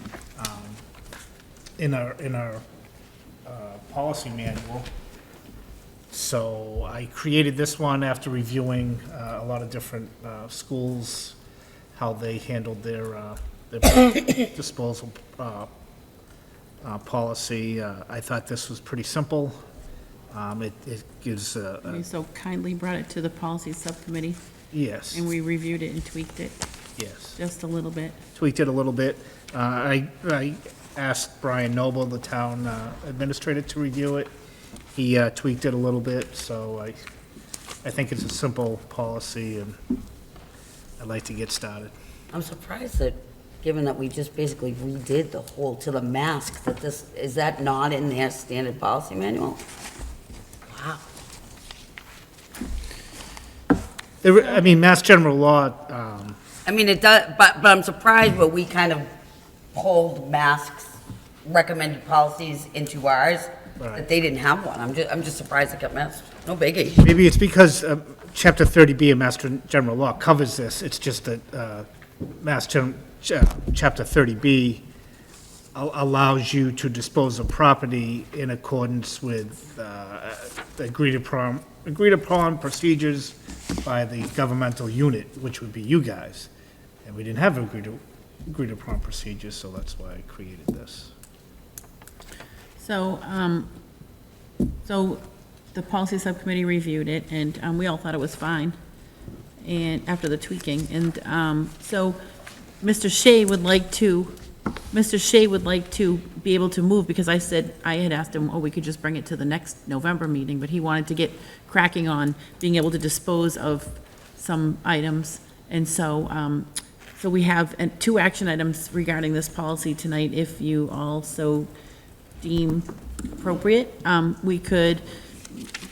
Um, In our, in our uh, policy manual, so I created this one after reviewing uh, a lot of different uh, schools, how they handled their, uh, their disposal uh, uh, policy. Uh, I thought this was pretty simple. Um, It it gives, a- a- You so kindly brought it to the policy subcommittee, yes, and we reviewed it and tweaked it yes. just a little bit. tweaked it a little bit. Uh, I, I asked Brian Noble, the town uh, administrator, to review it. He uh, tweaked it a little bit, so I, I think it's a simple policy, and I'd like to get started. I'm surprised that, given that we just basically redid the whole, to the mask, that this, is that not in their standard policy manual? Wow. There were- I mean, Mass General Law, um, I mean, it does, but, but I'm surprised where we kind of pulled masks, recommended policies into ours, Right. that they didn't have one. I'm just, I'm just surprised it got missed. No biggie. maybe it's because uh, Chapter 30B of Mass Gen- General Law covers this, it's just that uh, Mass Gen, Ch- uh, Chapter 30B al- allows you to dispose of property in accordance with uh, the agreed upon, agreed upon procedures by the governmental unit, which would be you guys. And we didn't have agreed, agreed upon procedures, so that's why I created this. So, um, so the policy subcommittee reviewed it, and, um, we all thought it was fine, and, after the tweaking, and, um, so, Mr. Shea would like to, Mr. Shea would like to be able to move, because I said, I had asked him, oh, we could just bring it to the next November meeting, but he wanted to get cracking on being able to dispose of some items, and so, um, so we have uh, two action items regarding this policy tonight, if you also deem appropriate. Um, We could,